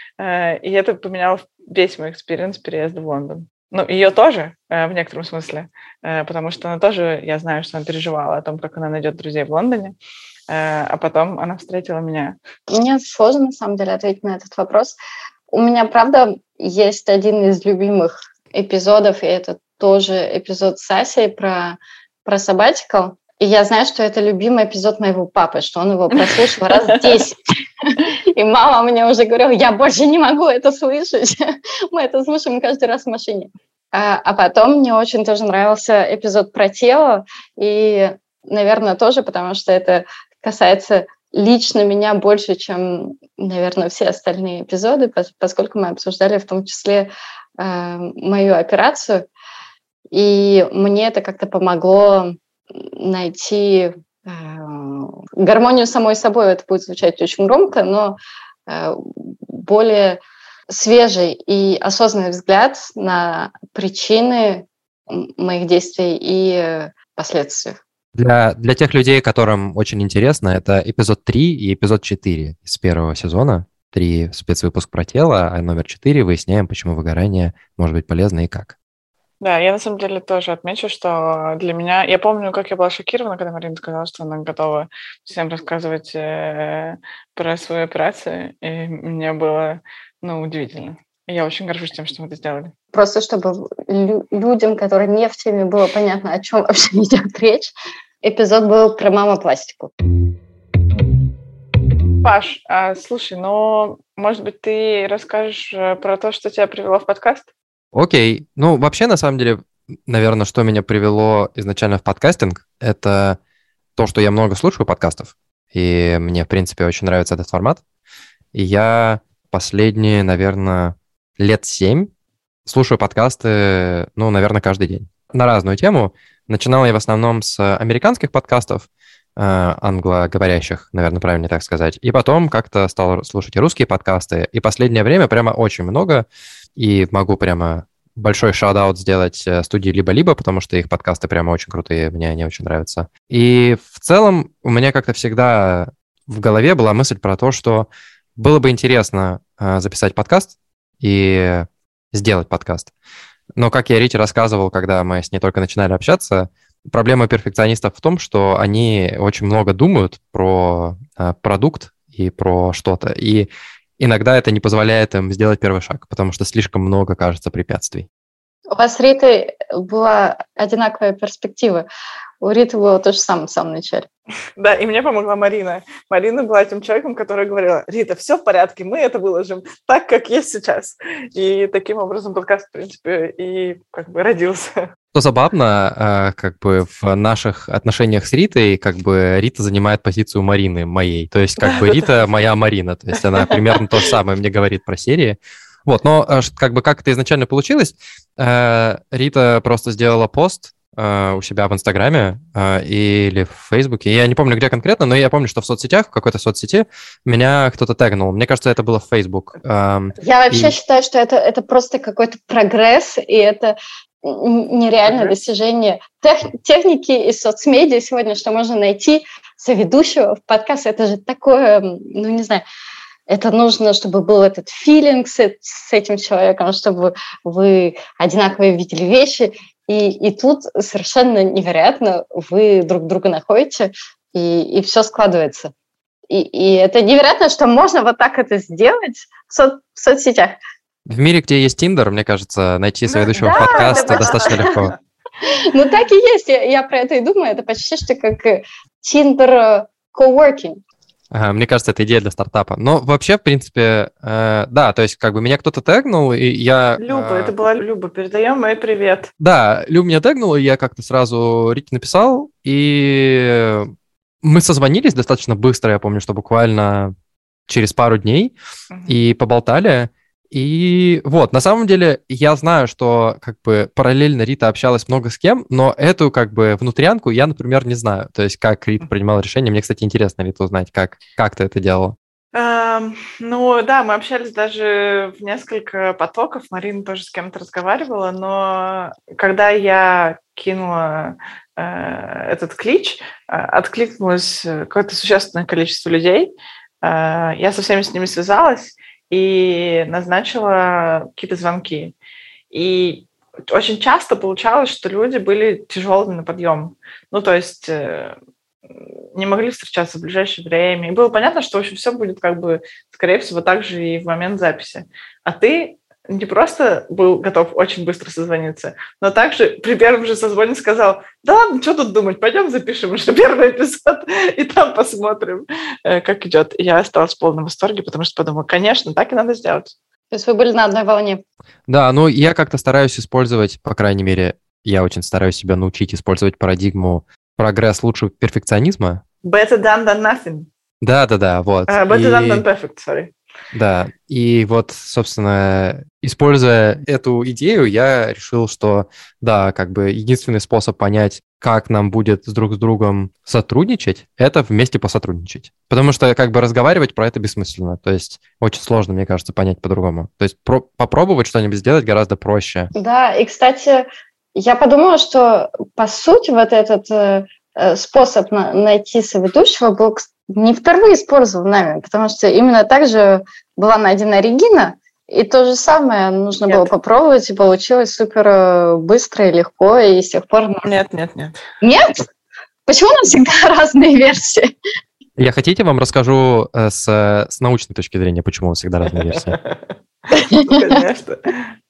Э, и это поменяло весь мой экспириенс переезда в Лондон. Ну, ее тоже, э, в некотором смысле, э, потому что она тоже, я знаю, что она переживала о том, как она найдет друзей в Лондоне, а потом она встретила меня. Мне сложно, на самом деле, ответить на этот вопрос. У меня, правда, есть один из любимых эпизодов, и это тоже эпизод с Асей про, про sabbatical. И я знаю, что это любимый эпизод моего папы, что он его прослушал раз десять. И мама мне уже говорила, я больше не могу это слышать. Мы это слушаем каждый раз в машине. А, а потом мне очень тоже нравился эпизод про тело. И, наверное, тоже, потому что это касается лично меня больше, чем, наверное, все остальные эпизоды, поскольку мы обсуждали в том числе э, мою операцию. И мне это как-то помогло найти э, гармонию самой собой. Это будет звучать очень громко, но э, более свежий и осознанный взгляд на причины моих действий и последствия. Для, для тех людей, которым очень интересно, это эпизод 3 и эпизод 4 из первого сезона. Три спецвыпуск про тело, а номер 4 выясняем, почему выгорание может быть полезно и как. Да, я на самом деле тоже отмечу, что для меня... Я помню, как я была шокирована, когда Марина сказала, что она готова всем рассказывать э, про свою операцию, и мне было, ну, удивительно. И я очень горжусь тем, что мы это сделали. Просто чтобы лю- людям, которые не в теме, было понятно, о чем вообще идет речь, эпизод был про мамопластику. Паш, а, слушай, ну, может быть, ты расскажешь э, про то, что тебя привело в подкаст? Окей. Ну, вообще, на самом деле, наверное, что меня привело изначально в подкастинг, это то, что я много слушаю подкастов. И мне, в принципе, очень нравится этот формат. И я последние, наверное, лет семь слушаю подкасты, ну, наверное, каждый день. На разную тему. Начинал я в основном с американских подкастов, англоговорящих, наверное, правильно так сказать. И потом как-то стал слушать русские подкасты. И последнее время прямо очень много. И могу прямо большой шаут сделать э, студии «Либо-либо», потому что их подкасты прямо очень крутые, мне они очень нравятся. И в целом у меня как-то всегда в голове была мысль про то, что было бы интересно э, записать подкаст и сделать подкаст. Но, как я Рите рассказывал, когда мы с ней только начинали общаться, проблема перфекционистов в том, что они очень много думают про э, продукт и про что-то. И иногда это не позволяет им сделать первый шаг, потому что слишком много, кажется, препятствий. У вас с Ритой была одинаковая перспектива. У Риты было то же самое в самом начале. Да, и мне помогла Марина. Марина была тем человеком, который говорила, Рита, все в порядке, мы это выложим так, как есть сейчас. И таким образом подкаст, в принципе, и как бы родился. Что забавно, а, как бы в наших отношениях с Ритой, как бы Рита занимает позицию Марины моей. То есть как бы Рита моя Марина. То есть она примерно то же самое мне говорит про серии. Вот, но а, как бы как это изначально получилось, э, Рита просто сделала пост э, у себя в Инстаграме э, или в Фейсбуке. Я не помню, где конкретно, но я помню, что в соцсетях, в какой-то соцсети меня кто-то тегнул. Мне кажется, это было в Facebook. Эм, я вообще и... считаю, что это, это просто какой-то прогресс, и это нереальное okay. достижение тех, техники и соцмедиа сегодня, что можно найти соведущего в подкаст. Это же такое, ну, не знаю, это нужно, чтобы был этот филинг с, с этим человеком, чтобы вы одинаково видели вещи. И, и тут совершенно невероятно вы друг друга находите, и, и все складывается. И, и это невероятно, что можно вот так это сделать в, со, в соцсетях. В мире, где есть Тиндер, мне кажется, найти соведущего да, подкаста да, достаточно да. легко. Ну, так и есть. Я, я про это и думаю. Это почти что как Тиндер э, coworking. Мне кажется, это идея для стартапа. Но вообще, в принципе, э, да, то есть как бы меня кто-то тегнул, и я... Люба, э, это была Люба, передаем мой привет. Да, Люба меня тегнула, и я как-то сразу Рите написал, и мы созвонились достаточно быстро, я помню, что буквально через пару дней, uh-huh. и поболтали, и вот, на самом деле, я знаю, что как бы параллельно Рита общалась много с кем, но эту как бы внутрянку я, например, не знаю. То есть как Рита принимала решение. Мне, кстати, интересно, Рита, узнать, как, как ты это делала. Um, ну да, мы общались даже в несколько потоков. Марина тоже с кем-то разговаривала, но когда я кинула э, этот клич, э, откликнулось какое-то существенное количество людей. Э, я со всеми с ними связалась, и назначила какие-то звонки. И очень часто получалось, что люди были тяжелыми на подъем. Ну, то есть э, не могли встречаться в ближайшее время. И было понятно, что, в общем, все будет как бы, скорее всего, так же и в момент записи. А ты не просто был готов очень быстро созвониться, но также при первом же созвоне сказал, да ладно, что тут думать, пойдем запишем уже первый эпизод, и там посмотрим, э, как идет. И я осталась в полном восторге, потому что подумала, конечно, так и надо сделать. То есть вы были на одной волне? Да, ну я как-то стараюсь использовать, по крайней мере, я очень стараюсь себя научить использовать парадигму прогресс лучше перфекционизма. Better done than nothing. Да-да-да, вот. Uh, better и... done than perfect, sorry. Да, и вот, собственно, используя эту идею, я решил, что, да, как бы единственный способ понять, как нам будет с друг с другом сотрудничать, это вместе посотрудничать. Потому что как бы разговаривать про это бессмысленно. То есть очень сложно, мне кажется, понять по-другому. То есть про- попробовать что-нибудь сделать гораздо проще. Да, и, кстати, я подумала, что по сути вот этот э, э способ на- найти соведущего был, не впервые использован нами, потому что именно так же была найдена Регина, и то же самое нужно нет. было попробовать, и получилось супер э, быстро и легко, и с тех пор... Нет, нет, нет. Нет? Почему у нас всегда разные версии? Я хотите, вам расскажу э, с, с научной точки зрения, почему у всегда разные версии? Конечно.